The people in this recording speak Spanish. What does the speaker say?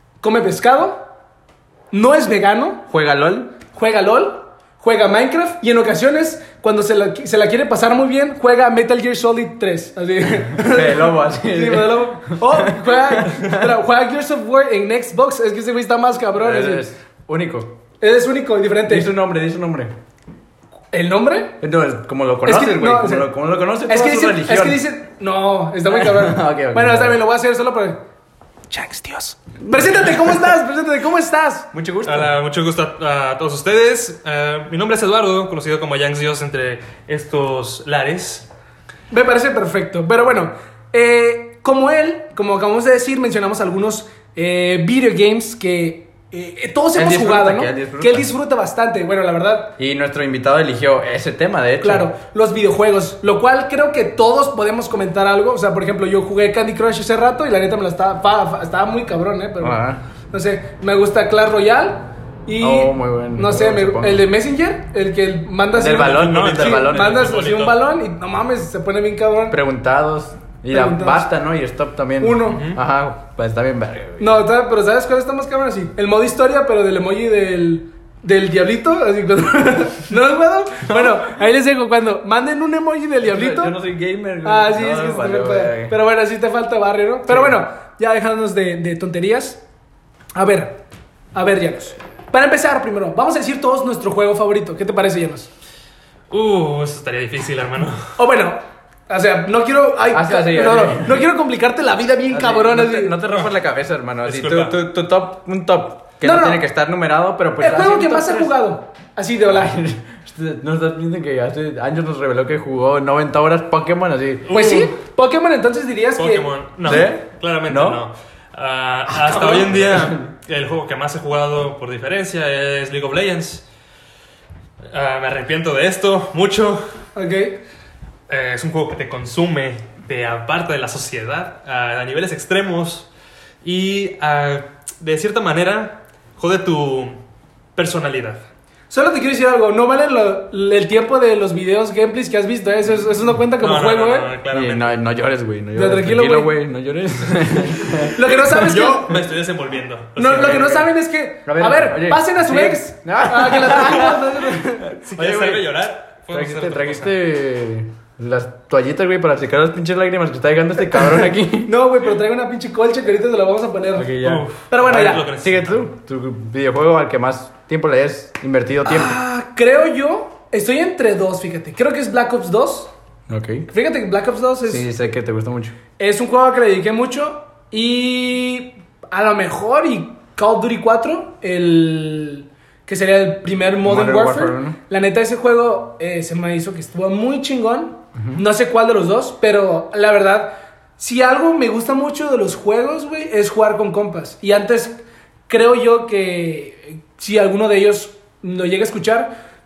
come pescado, no es vegano, Juega LOL. juega LOL, juega Minecraft y en ocasiones, cuando se la, se la quiere pasar muy bien, juega Metal Gear Solid 3. Así. De lobo, así. Sí, de lobo. O juega, juega Gears of War en Xbox. Es que ese güey está más cabrón. así. Es único. Es único y diferente. Di su nombre, di su nombre. ¿El nombre? No, es como lo Es conoces, que, güey. no, como, o sea, lo, como lo conoces, Es que, dicen, religión. es que dicen. No, está muy cabrón. Bueno, está bien, lo voy a hacer solo por. Jax, Dios. Preséntate, ¿cómo estás? Preséntate, ¿cómo estás? Mucho gusto. Hola, mucho gusto a, a todos ustedes. Eh, mi nombre es Eduardo, conocido como Yangs Dios entre estos lares. Me parece perfecto. Pero bueno, eh, como él, como acabamos de decir, mencionamos algunos eh, video games que eh, todos Él hemos jugado, ¿no? que él disfruta. Que él disfruta bastante. Bueno, la verdad, Y nuestro invitado eligió ese tema, de hecho. Claro, los videojuegos, lo cual creo que todos podemos comentar algo. O sea, por ejemplo, yo jugué Candy Crush hace rato y la neta me la estaba, fa- fa- estaba muy cabrón, ¿eh? Pero Ajá. no sé, me gusta Clash Royale y Oh, muy bueno. no sé, me- el de Messenger, el que mandas Del un- balón, ¿no? Sí, del balón. mandas El así un balón y no mames, se pone bien cabrón. Preguntados. Y la basta, ¿no? Y stop también. Uno. Ajá, pues está bien verga, güey. No, pero ¿sabes cuál está más cabrón? Así, el modo historia, pero del emoji del, del diablito. Así, cuando- ¿No lo has jugado? Bueno, ahí les digo, cuando manden un emoji del diablito. Yo no soy gamer, güey. Ah, sí, No, es que se vale, te puede. güey. Pero bueno, sí te falta barrio, ¿no? Pero bueno, ya dejándonos de, de tonterías. A ver, a ver, Janos. Para empezar, primero, vamos a decir todos nuestro juego favorito. ¿Qué te parece, Janos? Uh, eso estaría difícil, hermano. O bueno, o sea, no quiero. Ay, Ah, sí, ca- sí, no, no, no quiero complicarte la vida bien Así, cabrón. no, así. te, no te rompas la cabeza, hermano. Así, tu, Disculpa. tu, tu top, un top que No, no, no. tiene que estar numerado, pero pues. el así juego que más he jugado. Así de online. No estás viendo que hace años nos reveló que jugó 90 horas Pokémon así. Pues sí, Pokémon, entonces dirías Pokémon. No, ¿Sí? claramente ¿No? no. Ah, hasta hoy en día, el juego que más he jugado por diferencia es League of Legends. Ah, me arrepiento de esto mucho. que. Ok. Eh, es un juego que te consume, te aparta de la sociedad ah, a niveles extremos y de cierta manera jode tu personalidad. Solo te quiero decir algo, no vale lo- el tiempo de los videos gameplays que has visto, ¿eh? eso, eso no cuenta como No, no, juego, no, ¿eh? no, claramente. no, no llores, güey. No llores. tranquilo, güey. No llores. Lo que no sabes Yo que... me estoy desenvolviendo. No, lo que no saben es que... A A ver, oye, pasen a su sí. ex. Ah. Ah, que la trajimos. Si Oye, quieres llorar, Trajiste, trajiste las toallitas, güey, para secar las pinches lágrimas que está dejando este cabrón aquí. No, güey, pero traigo una pinche colcha que ahorita te la vamos a poner. Ya. Pero bueno, ya. Sigue tú. Tu videojuego al que más tiempo le hayas invertido tiempo. Ah, creo yo... Estoy entre dos, fíjate. Creo que es Black Ops 2. Ok. Fíjate que Black Ops 2 es, Sí, sé que te gusta mucho. es un juego que le dediqué mucho. Y a lo mejor, y Call of Duty 4, el que sería el primer Modern, Modern Warfare. Warfare, ¿no? La neta, ese juego eh, se me hizo que estuvo muy chingón. No sé cuál de los dos, pero la verdad, si algo me gusta mucho de los juegos, güey, es jugar con compas. Y antes, creo yo que eh, si alguno de ellos lo llega a escuchar,